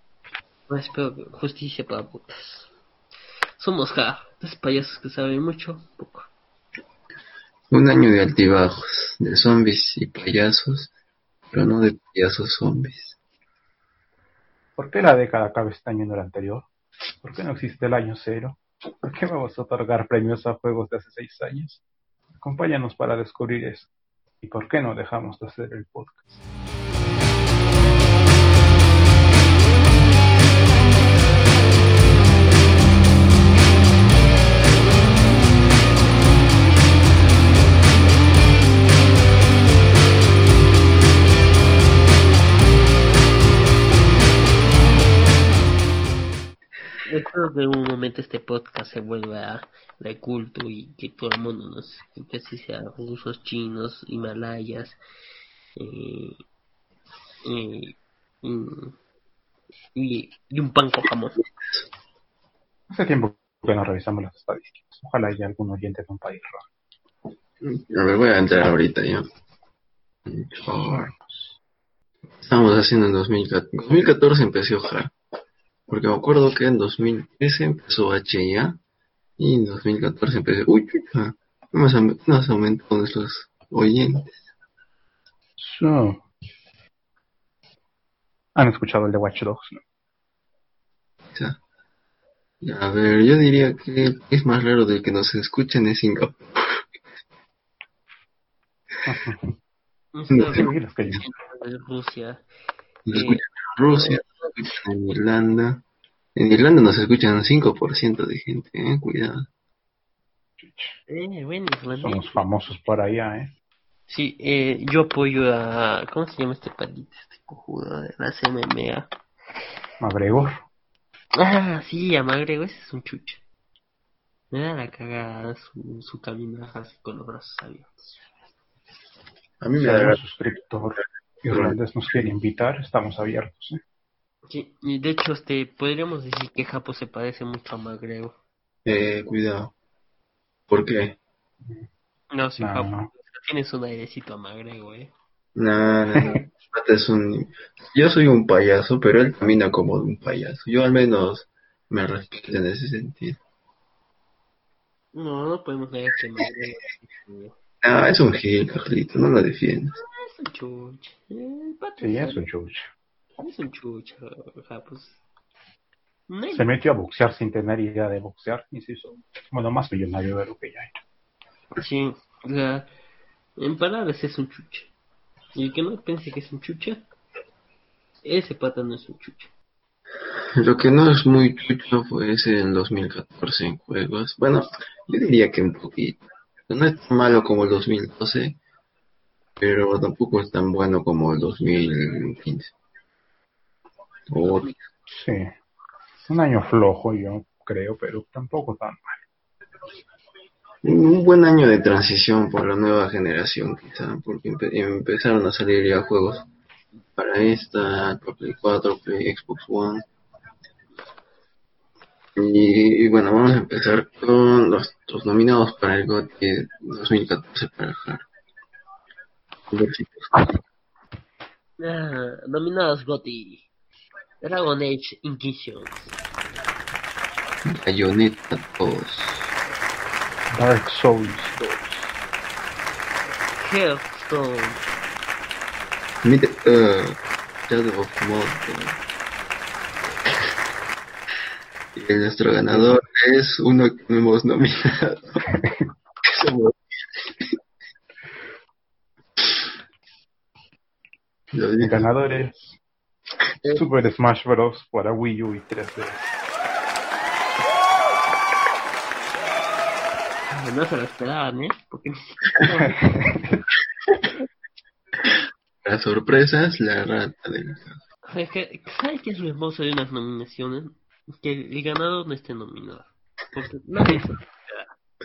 No espero que justicia para botas. Somos ja, dos payasos que saben mucho, poco. Un año de altibajos, de zombies y payasos, pero no de payasos zombies. ¿Por qué la década acaba este año en el anterior? ¿Por qué no existe el año cero? ¿Por qué vamos a otorgar premios a juegos de hace seis años? Acompáñanos para descubrir eso. ¿Y por qué no dejamos de hacer el podcast? Espero que en un momento este podcast se vuelva de culto y que todo el mundo nos empiece sea rusos, chinos, himalayas, eh, eh, mm, y, y un pan con jamón. Hace tiempo que no revisamos las estadísticas. Ojalá haya algún oyente de un país raro. A ver, voy a entrar ahorita ya. Estamos haciendo en 2014. 2014 empezó HAR. Porque me acuerdo que en 2013 empezó HIA y en 2014 empecé. Uy, chucha, nos, nos aumentó nuestros oyentes. So. ¿Han escuchado el de Watch Dogs? no? O sea, a ver, yo diría que es más raro de que nos escuchen en Singapur. Yo- de Rusia. Nos escuchan en Rusia, en Irlanda. En Irlanda nos escuchan 5% de gente, eh, cuidado. Eh, bueno. Somos famosos por allá, ¿eh? Sí, eh, yo apoyo a. ¿Cómo se llama este palito? Este cojudo de la MMA. McGregor. Ah, sí, a Magrego, ese es un chucho. Me da la cagada su, su caminaje así con los brazos abiertos. A mí me da algún suscriptor irlandés nos quiere invitar, estamos abiertos, ¿eh? Sí, y de hecho, este, podríamos decir que Japo se parece mucho a Magrego. Eh, cuidado. ¿Por qué? No, sí, No, Japo, no. tienes un airecito a Magrego, eh. No, no, no. Es un... Yo soy un payaso, pero él camina como un payaso. Yo al menos me respeto en ese sentido. No, no podemos negar que Magrego es Ah, es un gil, Carlito, no lo defiendas. un chucho. Eh, el pato Sí, es es un chucho. Es un chucho, Japos. No hay- Se metió a boxear sin tener idea de boxear y se hizo, bueno, más millonario de lo que ya hecho. Sí, o sea, en palabras es un chuche. Y el que no piense que es un chucha, ese pata no es un chucha. Lo que no es muy chucho fue ese en 2014 en juegos. Bueno, yo diría que un poquito. No es tan malo como el 2012, pero tampoco es tan bueno como el 2015. O Sí. Un año flojo, yo creo, pero tampoco tan mal. un buen año de transición por la nueva generación, quizá, porque empe- empezaron a salir ya juegos para esta, para Play 4, Play Xbox One. Y, y bueno, vamos a empezar con los, los nominados para el GOTY 2014 para HAR. A ver si- Ah, nominados GOTY. Dragon Age Inquisition. Bayonetta 2, Dark Souls 2. Hearthstone. Mid- uh, Shadow of Mordor. Y nuestro ganador es uno que no hemos nominado. Somos- Lo El digo. ganador es Super Smash Bros. para Wii U y 3DS. Ah, No se lo esperaban, ¿eh? Porque Las sorpresas, la rata de la casa. Es que, ¿sabes qué es lo hermoso de unas nominaciones? Que el ganador no esté nominado. Porque nadie se